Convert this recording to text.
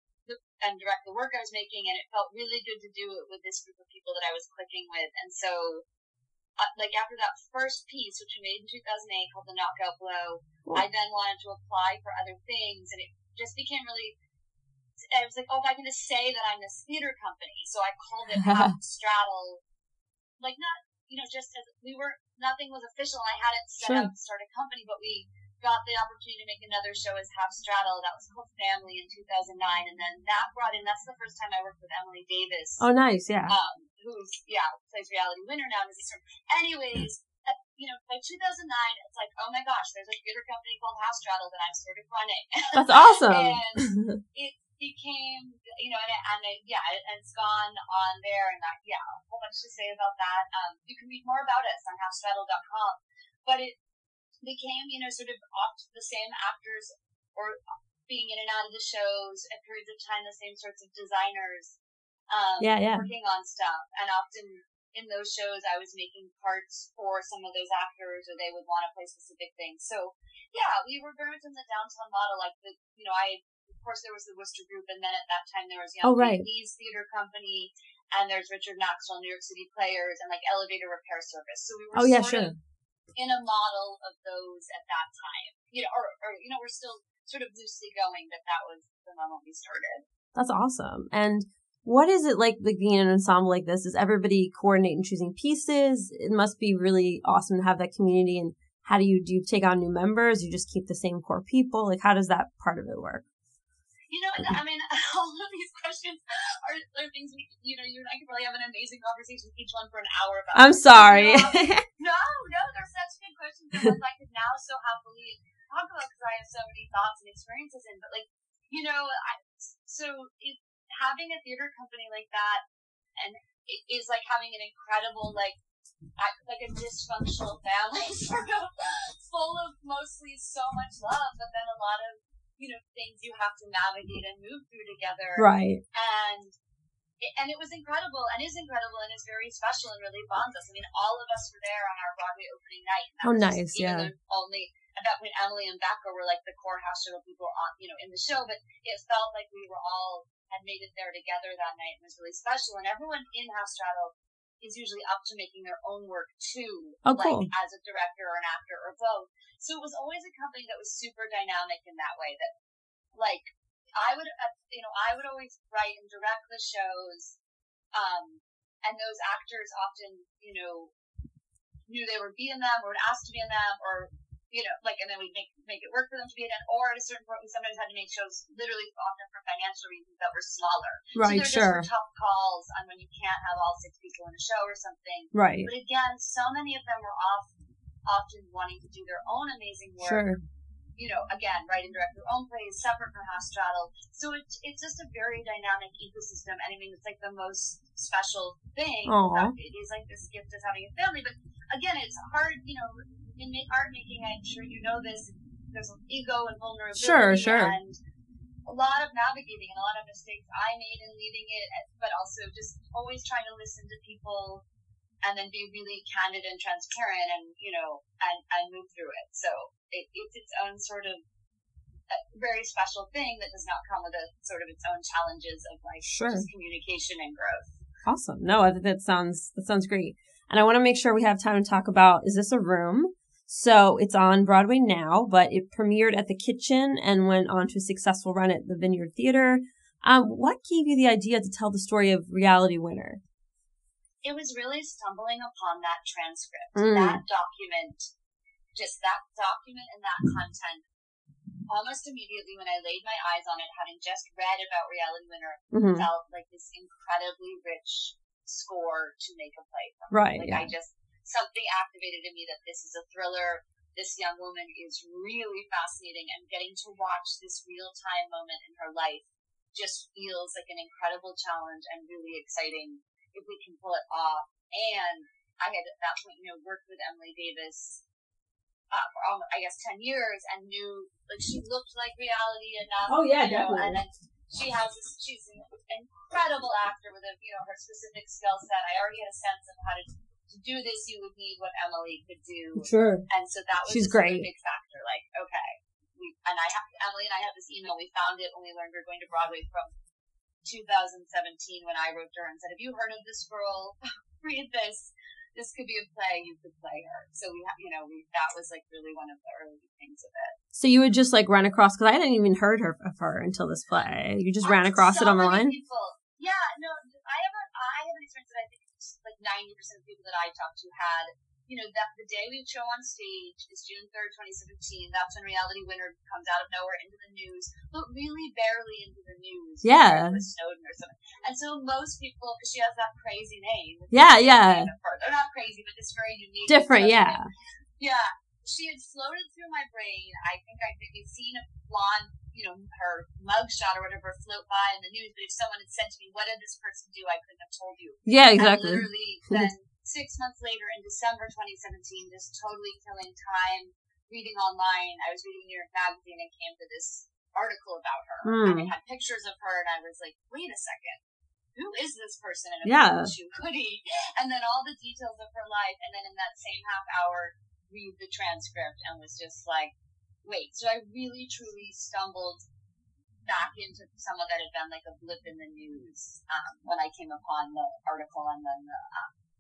and direct the work I was making, and it felt really good to do it with this group of people that I was clicking with. And so uh, like after that first piece, which we made in 2008 called The Knockout Blow, cool. I then wanted to apply for other things, and it just became really. I was like, oh, if I can just say that I'm this theater company, so I called it Straddle, like not you know just as we were nothing was official. I hadn't set sure. up to start a company, but we got the opportunity to make another show as Half Straddle. That was called Family in 2009, and then that brought in. That's the first time I worked with Emily Davis. Oh, nice, yeah. Um, who's yeah plays reality winner now. Anyways, uh, you know, by 2009, it's like, oh my gosh, there's a theater company called Half Straddle that I'm sort of running. That's awesome. and it became, you know, and, it, and it, yeah, it, it's gone on there, and that, yeah, a whole bunch to say about that. Um, you can read more about us on halfstraddle.com, but it became, you know, sort of oft the same actors or being in and out of the shows at periods of time, the same sorts of designers um, yeah, yeah. working on stuff. And often in those shows, I was making parts for some of those actors, or they would want to play specific things. So, yeah, we were very much in the downtown model. Like the, you know, I of course there was the Wooster Group, and then at that time there was Young oh, right. Lee's Theater Company, and there's Richard Maxwell, New York City Players, and like Elevator Repair Service. So we were oh yeah, sure. In a model of those at that time. You know, or, or you know, we're still sort of loosely going, but that was the moment we started. That's awesome. And what is it like, like being in an ensemble like this? Does everybody coordinate in choosing pieces? It must be really awesome to have that community. And how do you do you take on new members? You just keep the same core people? Like how does that part of it work? You know, I mean, all of these questions are, are things we, you know, you and I could probably have an amazing conversation each one for an hour about. I'm sorry. no, no, they're such good questions because I could now so happily talk about because I have so many thoughts and experiences in. But like, you know, I, so it, having a theater company like that and it is like having an incredible like like a dysfunctional family sort of full of mostly so much love but then a lot of you know things you have to navigate and move through together right and and it was incredible and is incredible and is very special and really bonds us. I mean, all of us were there on our Broadway opening night. Oh, nice, yeah. Only at that point, Emily and Becca were like the core house show people on, you know, in the show, but it felt like we were all had made it there together that night and was really special. And everyone in Half Straddle is usually up to making their own work too, oh, like cool. as a director or an actor or both. So it was always a company that was super dynamic in that way. That like I would, uh, you know, I would always write and direct the shows, um, and those actors often, you know, knew they would be in them or would ask to be in them or you know, like, and then we make make it work for them to be in it. Or at a certain point, we sometimes had to make shows literally often for financial reasons that were smaller. Right, so sure. Just tough calls on when you can't have all six people in a show or something. Right. But again, so many of them were off, often wanting to do their own amazing work. Sure. You know, again, write and direct their own plays, separate from Half Straddle. So it, it's just a very dynamic ecosystem. And I mean, it's like the most special thing. It is like this gift of having a family. But again, it's hard, you know, in art making, I'm sure you know this, there's ego and vulnerability. Sure, sure. And a lot of navigating and a lot of mistakes I made in leading it, but also just always trying to listen to people and then be really candid and transparent and, you know, and, and move through it. So it, it's its own sort of uh, very special thing that does not come with a sort of its own challenges of like sure. just communication and growth. Awesome. No, that sounds that sounds great. And I want to make sure we have time to talk about is this a room? So it's on Broadway now, but it premiered at the Kitchen and went on to a successful run at the Vineyard Theater. Um, what gave you the idea to tell the story of Reality Winner? It was really stumbling upon that transcript, mm. that document, just that document and that content. Almost immediately when I laid my eyes on it, having just read about Reality Winner, mm-hmm. felt like this incredibly rich score to make a play from. Right. Like yeah. I just something activated in me that this is a thriller. This young woman is really fascinating, and getting to watch this real time moment in her life just feels like an incredible challenge and really exciting if we can pull it off. And I had at that point, you know, worked with Emily Davis uh, for almost, I guess, 10 years and knew, like, she looked like reality enough. Oh, yeah, you know, definitely. And then she has this, she's an incredible actor with a, you know, her specific skill set. I already had a sense of how to to do this, you would need what Emily could do. Sure. And so that was She's great. a big factor. Like, okay, we and I have Emily and I have this email. We found it when we learned we were going to Broadway from 2017 when I wrote to her and said, "Have you heard of this girl? Read this. This could be a play. You could play her." So we, you know, we that was like really one of the early things of it. So you would just like run across because I hadn't even heard her of her until this play. You just ran across so it on the line. People, yeah, no, I have a, I have an experience that I think like 90% of people that I talked to had, you know, that the day we show on stage is June 3rd, 2017. That's when Reality Winner comes out of nowhere into the news, but really barely into the news. Yeah. With Snowden or something. And so most people, because she has that crazy name. Yeah, yeah. They're not crazy, but it's very unique. Different, yeah. Yeah. She had floated through my brain. I think I'd maybe seen a blonde you know, her mugshot or whatever float by in the news, but if someone had said to me, what did this person do, I couldn't have told you. Yeah, exactly. And literally then six months later in December 2017, just totally killing time reading online. I was reading New York Magazine and came to this article about her. Mm. And it had pictures of her and I was like, wait a second. Who is this person in a yeah. shoe hoodie? And then all the details of her life. And then in that same half hour, read the transcript and was just like, wait, so I really truly stumbled back into someone that had been like a blip in the news um, when I came upon the article and then the, um,